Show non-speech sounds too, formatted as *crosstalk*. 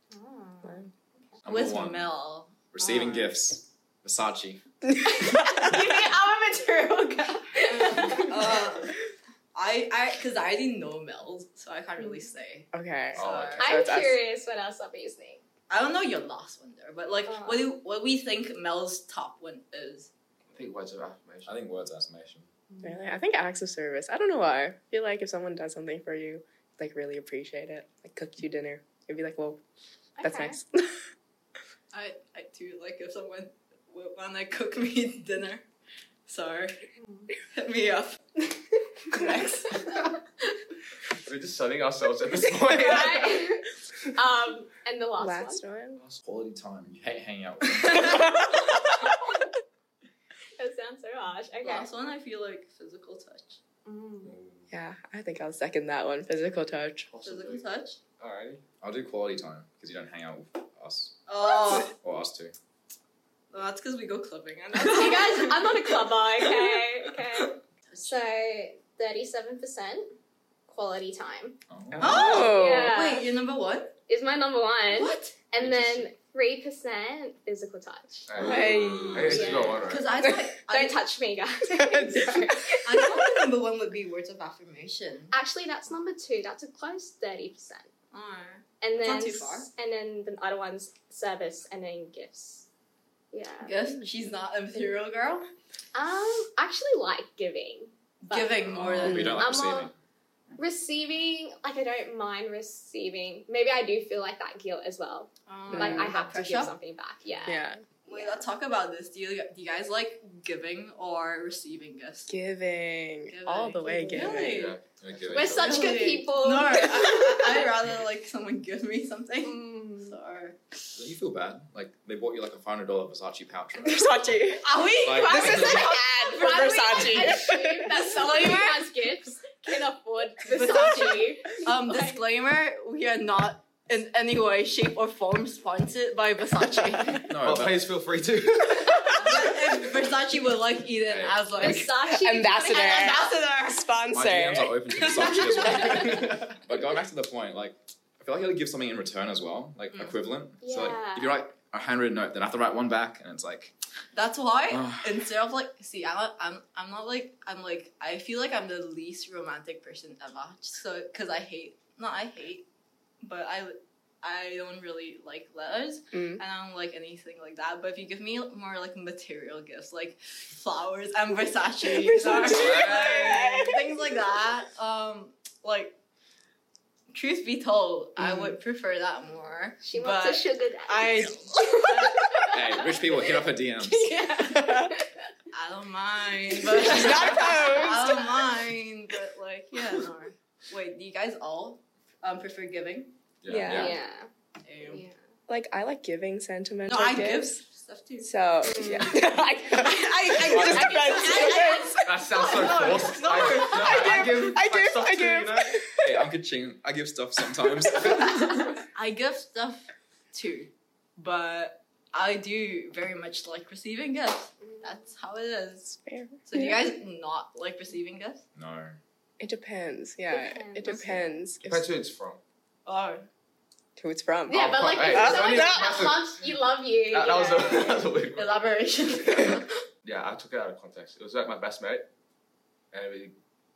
Number with one, Mel. Oh. receiving Ah. gifts, Versace. *laughs* I'm a material guy. Uh, I I because I already know Mel, so I can't really say. *laughs* Oh, okay. Sorry. okay. So I'm it's us. curious what else I'll be using. I don't know your last one there, but like Uh. what do what we think Mel's top one is? I think words of affirmation. I think words of affirmation. Really? I think acts of service. I don't know why. I feel like if someone does something for you, like really appreciate it, like cooked you dinner, it'd be like, well, that's Okay. *laughs* nice. I I do like if someone would wanna cook me *laughs* dinner. Sorry. Hit me up. Next. We're just selling ourselves at this point. *laughs* *laughs* Right? um, and the last, one. Last one. Quality time. You hate hanging out. *laughs* With That sounds so harsh. Okay. Last one I feel like physical touch. Mm. Yeah, I think I'll second that one. Physical touch. Physical touch? Alrighty. I'll do quality time because you don't hang out with us Oh or us two. no, that's because we go clubbing *laughs* and you guys, I'm not a clubber, okay? Okay. So, 37% quality time Oh. Oh! Yeah. Wait, you're number one? is my number one. What? And then 3% physical touch. Hey. Hey, she's got one right. Because I thought I, *laughs* Don't touch me, guys. I thought the number one would be words of affirmation. Actually, that's number two. That's a close 30%. Oh. And then, Not too far. And then the other one's service and then gifts. Yeah. Guess she's not a material girl. Um, I actually like giving. But- Giving more than we don't like I'm all- receiving. Receiving, like I don't mind receiving. Maybe I do feel like that guilt as well. Um, Like I that have to pressure. give something back. Yeah. *laughs* Yeah. Wait, let's talk about this. Do you do you guys like giving or receiving gifts? Giving. All the way Giving. giving. Really? Yeah. We're giving. We're such good Really? *laughs* people. No, *laughs* I, would rather like someone give me something. *laughs* Mm. Sorry. Don't you feel bad? Like they bought you like a five hundred dollar Versace pouch. *laughs* *laughs* Right? Versace. Are we? Like- why This is we- an ad for Why would I Versace. assume that *laughs* someone who Disclaimer. has gifts can afford Versace. Versace. um disclaimer: We are not in any way, shape, or form sponsored by Versace. *laughs* *laughs* No, Oh, but- please feel free to. if Versace would like Eden Hey. as like an Versace Ambassador. ambassador. My Sponsor. DMs are open to Versace as *laughs* well. *laughs* but going back to the point, like I feel like you gotta give something in return as well, like Mm. equivalent. So like Yeah. if you write a handwritten note, then I have to write one back, and it's like That's why Ugh. instead of like, see, I'm not, I'm I'm not like I'm like I feel like I'm the least romantic person ever. So because I hate, not I hate, but I I don't really like letters, Mm. and I don't like anything like that. But if you give me more like material gifts, like flowers and Versace, *laughs* Versace. or, like, things like that, um, like. Truth be told, I Mm. would prefer that more. She wants a but sugar daddy. *laughs* I- *laughs* hey, rich people hit up *laughs* her DMs. I don't mind, but She's not opposed. I don't mind, but like, yeah, *laughs* no. Wait, do you guys all um prefer giving? Yeah. yeah. Damn. Yeah. like I like giving sentimental No, I give gifts. stuff too. So *laughs* Mm. yeah. *laughs* I, *laughs* I- it just I- depends. I- I- That sounds so No, forced. no. I give. I like, give, stuff I too, you give. know? hey, I'm Kaching. I give stuff *laughs* sometimes. *laughs* I give stuff too, but I do very much like receiving gifts. That's how it is. Fair. So do you guys not like receiving gifts? no. It depends. Yeah, it Depends. depends. If- Depends who it's from. Oh, who it's from. Yeah, but, like, if someone you love you. That, that was a, *laughs* that was a weird *laughs* one. Elaboration. Yeah, I took it out of context. It was like my best mate, and we